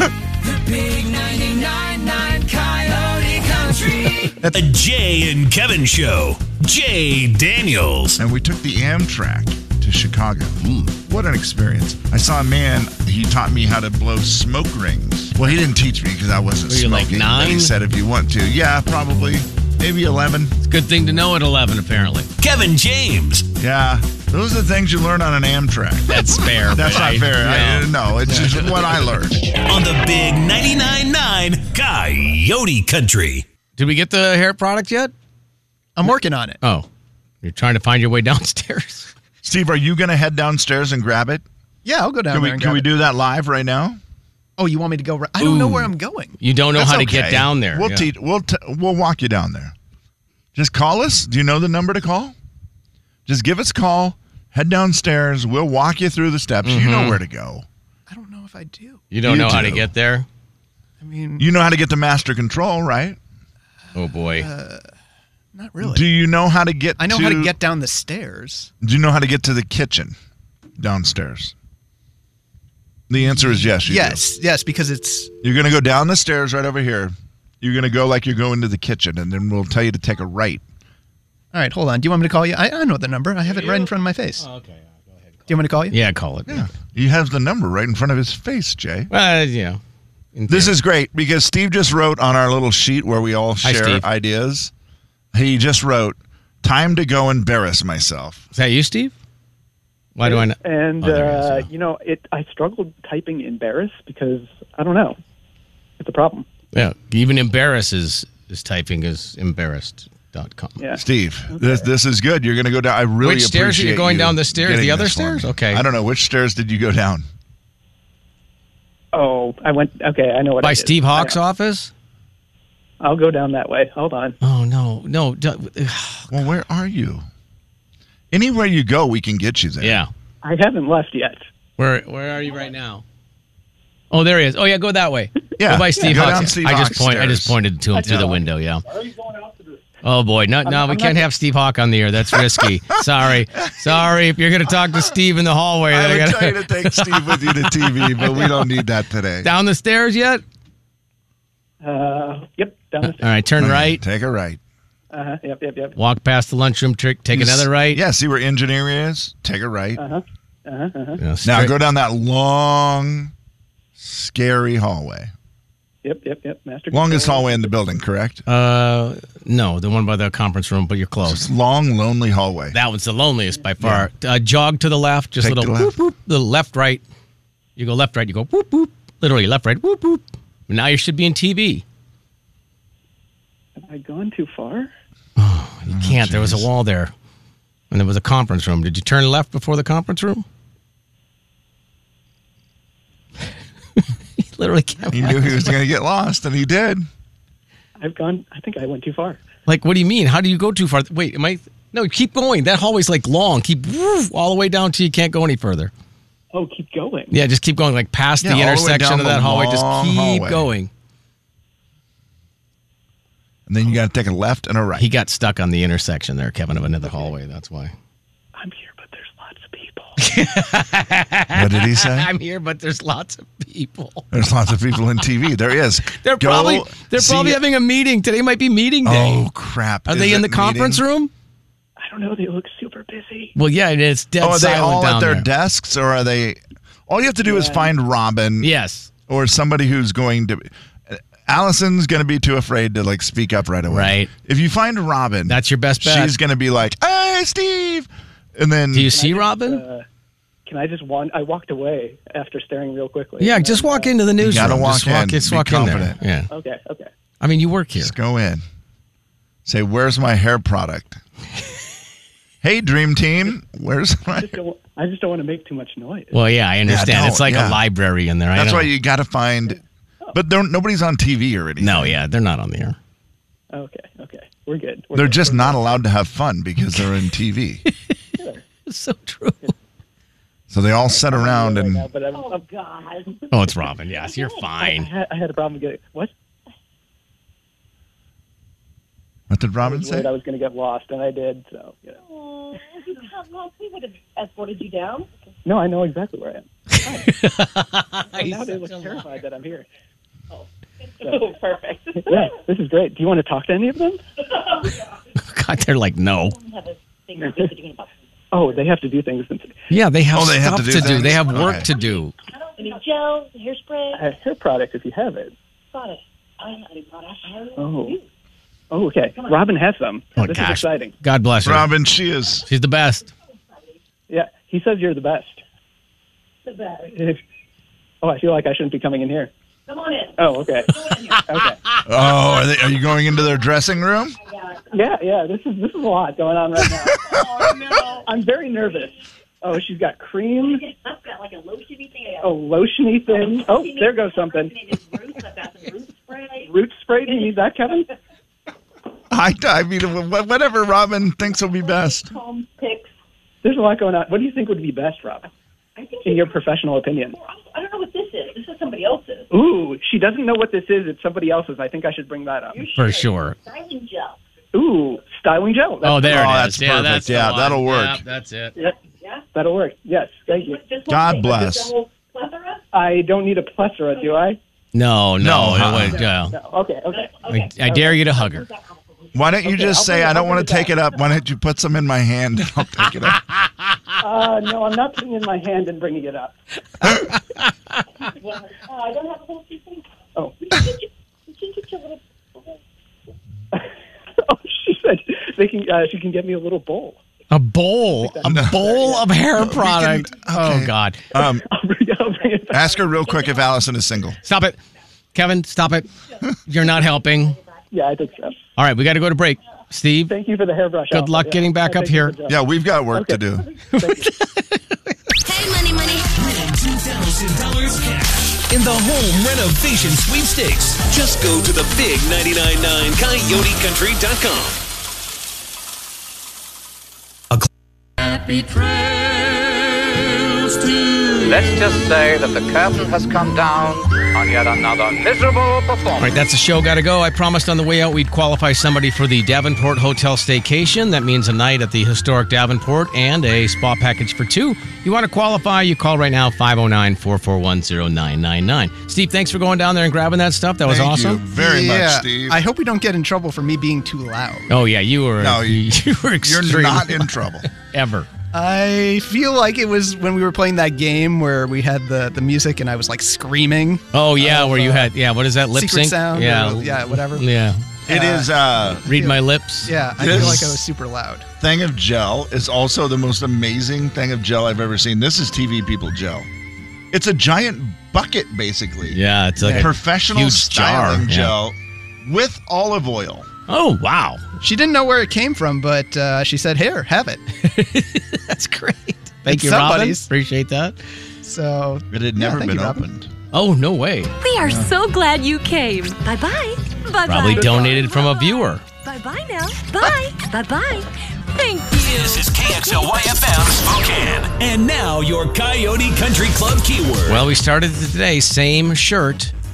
The Jay and Kevin Show. Jay Daniels. and we took the Amtrak to Chicago. Hmm, What an experience! I saw a man. He taught me how to blow smoke rings. Well, he didn't teach me because I wasn't Were you, like, smoking. but He nine? said, if you want to, yeah, probably, maybe eleven. Good thing to know at 11, apparently. Kevin James. Yeah, those are the things you learn on an Amtrak. That's fair. That's but not I- fair. I- no. no, it's just what I learned. on the big 99.9 Coyote Country. Did we get the hair product yet? I'm working on it. Oh, you're trying to find your way downstairs. Steve, are you going to head downstairs and grab it? Yeah, I'll go down Can there. we and can grab we it. do that live right now? Oh, you want me to go? Ra- I don't know Ooh. where I'm going. You don't know That's how to okay. get down there. We'll Yeah. teach. We'll t- we'll walk you down there. Just call us. Do you know the number to call? Just give us a call. Head downstairs. We'll walk you through the steps. You Mm-hmm. know where to go. I don't know if I do. You don't You know how do. to get there? I mean, You know how to get the master control, right? Oh, boy. Uh, not really. Do you know how to get? I know how to get down the stairs. Do you know how to get to the kitchen downstairs? The answer is yes. You do. Yes, yes, because it's You're going to go down the stairs right over here. You're going to go like you're going to the kitchen, and then we'll tell you to take a right. all right. Hold on. Do you want me to call you? I, I know the number. I have it right in front of my face. Uh, Oh, Okay. Do you want me to call you? Yeah, call it. Yeah. You have the number right in front of his face, Jay. Well, you know. in This theory. is great because Steve just wrote on our little sheet where we all Hi, share Steve. ideas. He just wrote, Time to go embarrass myself. Is that you, Steve? Why do I not? And Oh, there it is, uh, yeah. you know, it. I struggled typing embarrass because I don't know. It's a problem. Yeah, even embarrasses is typing is embarrassed.com. Yeah. Steve, this this is good. You're going to go down. I really Which stairs are you appreciate going you down the stairs? getting The other this for stairs? me. Okay. I don't know. Which stairs did you go down? Oh, I went. Okay, I know what. By I did. Steve Hawk's I- office? I'll go down that way. Hold on. Oh, no. No. d- Well, where are you? Anywhere you go, we can get you there. Yeah. I haven't left yet. Where where are you right now? Oh, there he is. Oh, yeah, go that way. Yeah. Go by Steve Go Hawk's. down Steve I just Hawk's point I just stairs. pointed to him through the know. window, yeah. Are you going out to the? Oh boy, no, no, we I'm can't not- have Steve Hawk on the air. That's risky. Sorry, sorry. If you're gonna talk to Steve in the hallway, I they would gotta- tell you to take Steve with you to TV, but we don't need that today. down the stairs yet? Uh, yep. Down the. All right, turn Okay, right, Take a right. Uh, yep. Yep. Yep. walk past the lunchroom, trick, take another right. Yeah, see where engineer is? Take a right. Yeah, Now straight- go down that long, scary hallway. Yep. Yep. Yep. Master. Longest control. hallway in the building, correct? Uh, no, the one by the conference room, but you're close. Long, lonely hallway. That one's the loneliest by far. Uh, jog to the left, just a Take little the whoop, left. whoop, the left, right. You go left, right, you go whoop, whoop, literally left, right, whoop, whoop. Now you should be in TV. Have I gone too far? You Oh, can't, there was a wall there. And there was a conference room. Did you turn left before the conference room? you literally can't. He knew he was going to get lost, and he did. I've gone. I think I went too far. Like, what do you mean? How do you go too far? Wait, am I? No, keep going. That hallway's like long. Keep woof, all the way down till you can't go any further. Oh, keep going. Yeah, just keep going like past Yeah, all the the way intersection down of the that hallway. Just long keep hallway. going. And then you got to take a left and a right. He got stuck on the intersection there, Kevin, of another hallway. That's why. I'm here, but there's lots of people. what did he say? I'm here, but there's lots of people. There's lots of people in TV. There is. They're Go probably they're see- probably having a meeting today. Might be meeting day. Oh crap! Are Is they in the it conference meeting? room? I don't know. They look super busy. Well, yeah, and it's dead Oh, are they silent all down at their there. desks, or are they? All you have to do is find Robin. yes, or somebody who's going to Allison's going to be too afraid to like speak up right away. Right. If you find Robin, That's your best bet. She's going to be like, "Hey, Steve," and then do you see Robin? Can I just want? I walked away after staring real quickly. yeah, And just then, walk uh, into the newsroom. gotta just walk walk, in. Just Be walk in there. confident. Yeah, Okay. Okay. I mean, you work here. just go in, say, "Where's my hair product?" hey, Dream Team, where's my? Just don't, I just don't want to make too much noise. Well, yeah, I understand. don't, it's like yeah. a library in there. I That's know. why you got to find. But they're, nobody's on TV or anything. No, yeah, they're not on the air. Okay. Okay. We're good. We're They're good. just not allowed to have fun because they're in TV. It's so true. so they all sit around Right and now, but I'm, I'm, Oh, it's Robin. Yes, you're I, fine. had, I had a problem getting. What? what did I Robin was say? worried I was going to get lost, and I did. So. You know. We would have escorted you down. No, I know exactly where I am. Hi. now they look terrified that I'm here. Oh, perfect. Yeah, this is great. Do you want to talk to any of them? God, they're like no. Oh, they have to do things. Since, Yeah, they have Oh, they have stuff to do to do. things? They have work Okay. to do. Any gel, hairspray, uh, hair product, if you have it. product. I don't have any product. Oh. Oh, okay. Robin has some. Oh, this gosh. is exciting. God bless her. Robin, she is. She's the best. Yeah, he says you're the best. The best. If, oh, I feel like I shouldn't be coming in here. Come on in. Oh, okay. okay. Oh, are, they, are you going into their dressing room? Yeah, yeah. This is this is a lot going on right now. Oh, no. I'm very nervous. Oh, she's got cream. I've got like a lotiony thing. I got Oh, lotiony thing. Oh, there goes something. roots. I've got some root spray. Root spray. Do you need that, Kevin? I, I mean, wh- whatever Robin thinks will be best. Comb picks. There's a lot going on. What do you think would be best, Rob, I think in you- your professional opinion? I don't know what this is. This is somebody else's. Ooh, she doesn't know what this is. It's somebody else's. I think I should bring that up. For sure. Styling gel. Ooh, styling gel. That's- Oh, there Oh, it that's is. Yeah, perfect. that's the Yeah, one. that'll work. Yep, that's it. That'll work. Yes, thank you. Just one God thing. bless. Just a whole plethora. I don't need a plethora, do I? No, no, No, uh-uh. no, wait, no. No. Okay. Okay. I, I dare you to hug her. Why don't you Okay, just I'll say, bring it- I don't I'll want to bring it take it up. Why don't you put some in my hand? I'll take it up. Uh, no, I'm not putting it in my hand and bringing it up. uh, Oh. oh, she said they can. Uh, she can get me a little bowl. A bowl, a bowl of hair product. Oh okay. God! Um, I'll bring, I'll bring it back. ask her real quick if Allison is single. Stop it, Kevin. Stop it. You're not helping. Yeah, I think so. All right, we got to go to break. Steve, Thank you for the hairbrush. Good Alpha. luck getting back Thank up you here. for the- Yeah, we've got work to do. Hey, money, money. $2,000 cash in the home renovation sweepstakes. Just go to the big 999 coyotecountry.com. Let's just say that the curtain has come down on yet another miserable All performance. right, that's the show. Got to go. I promised on the way out we'd qualify somebody for the Davenport Hotel staycation. That means a night at the historic Davenport and a spa package for two. You want to qualify? You call right now 509 441 0999. Steve, thanks for going down there and grabbing that stuff. That was Thank awesome. you very much, Yeah, Steve. I hope we don't get in trouble for me being too loud. Oh, yeah, you were. No, you, you- were You're extremely not in trouble. ever. I feel like it was when we were playing that game where we had the, the music and I was like screaming. Oh, yeah, Of, where you uh, had, yeah, what is that? Lip secret sync? sound or- yeah. yeah, whatever. Yeah. It is uh, Read my lips. Yeah, I This- feel like I was super loud. thing of gel is also the most amazing thing of gel I've ever seen. This is TV people gel. It's a giant bucket, basically. Yeah, it's like a Professional huge jar. styling Yeah. gel with olive oil. Oh, wow. She didn't know where it came from, but uh, she said, "Here, have it." That's great. Thank It's you, Robin. somebody's. Appreciate that. So It had yeah, never thank been you, Robin. opened. Oh, no way. We are so glad you came. Bye bye. Bye bye. Probably donated from a viewer. Bye bye now. Bye. bye bye. Thank you. This is KXLY FM Spokane. And now your Coyote Country Club keyword. Well, we started today, same shirt,